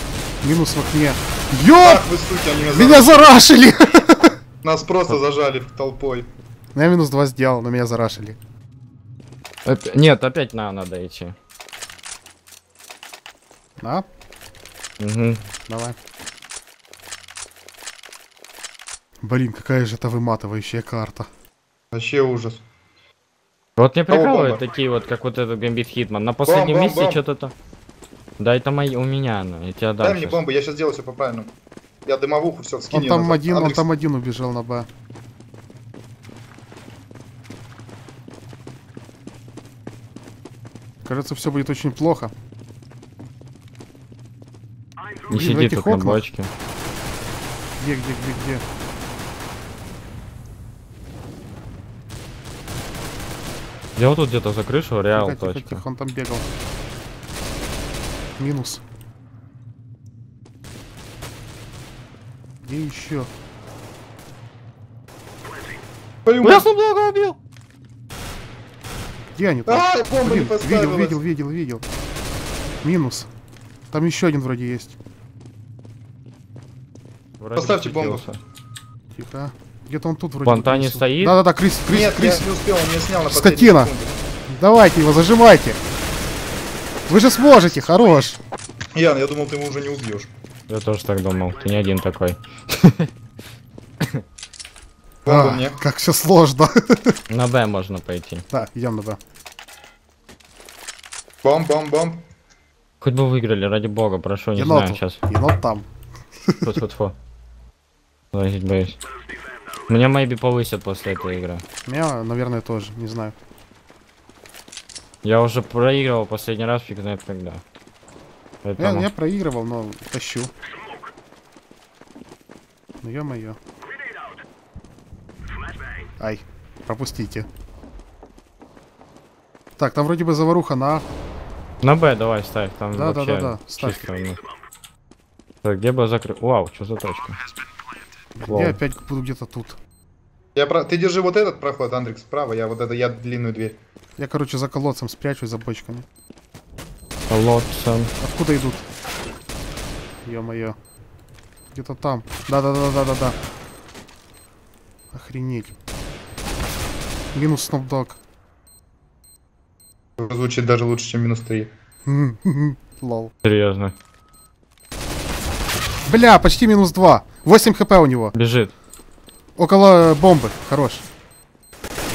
Минус в окне. Ёп! Ах, вы суки, они меня, Меня за- зарашили! Нас просто зажали толпой. Я минус два сделал, но меня зарашили. Опя- Нет, опять на надо идти. А? Мгм. Давай. Блин, какая же это выматывающая карта. Вообще ужас. Вот мне прикалывают такие вот, как вот этот Гамбит Хитман. На последнем бам, бам, месте что-то там... Да это мои, у меня ну, я тебя дам Дай мне бомбы, я сейчас сделаю все по-правильному. Я дымовуху все вскину. Он там назад. один, Адрес. он там один убежал на Б. Кажется, все будет очень плохо. Не сиди тут окнах. на бочке. Где, где, где, где? Я вот тут где-то за крышу, реал Тихо, тихо, точка. тихо, он там бегал. Минус. Где еще? Твою Я. Снупдога убил! Где они там? А, бомба не видел, видел, видел, видел. Минус. Там еще один вроде есть. Вроде Поставьте бомбу. Тихо. Где-то он тут вроде. Крысил. стоит? Да-да-да, крыс, крыс, Нет, крыс. я не успел, он меня снял на Скотина. секунду. Давайте его, зажимайте. Вы же сможете, хорош. Ян, я думал, ты его уже не убьешь. Я тоже так думал. Ты не один такой. А. Как все сложно. На Б можно пойти. Да, идем на Б. Бом. Хоть бы выиграли, ради бога, прошу, не Енот. знаю сейчас. Енот там. Фу фу фу Лазить боюсь. Меня майби повысят после этой игры. Меня, наверное, тоже, не знаю. Я уже проигрывал последний раз, фиг знает когда. Я, Поэтому... я проигрывал, но тащу. Ну ё-моё. Ай, пропустите. Так, там вроде бы заваруха на А. На Б давай ставь, там Да, да, вообще да, да, ставь. чисто у них. Так, где бы закрыть? Вау, что за точка? Я опять буду где-то тут. Я про... Ты держи вот этот проход, Андрик, справа, я вот это, я длинную дверь. Я, короче, за колодцем спрячусь за бочками. Лотсон. Откуда идут? Ё-моё. Где-то там. Да-да-да-да-да-да. Охренеть. Минус снопдог. Звучит даже лучше, чем минус 3. Лол. Серьезно. Бля, почти минус 2. 8 хп у него. Бежит. Около бомбы. Хорош.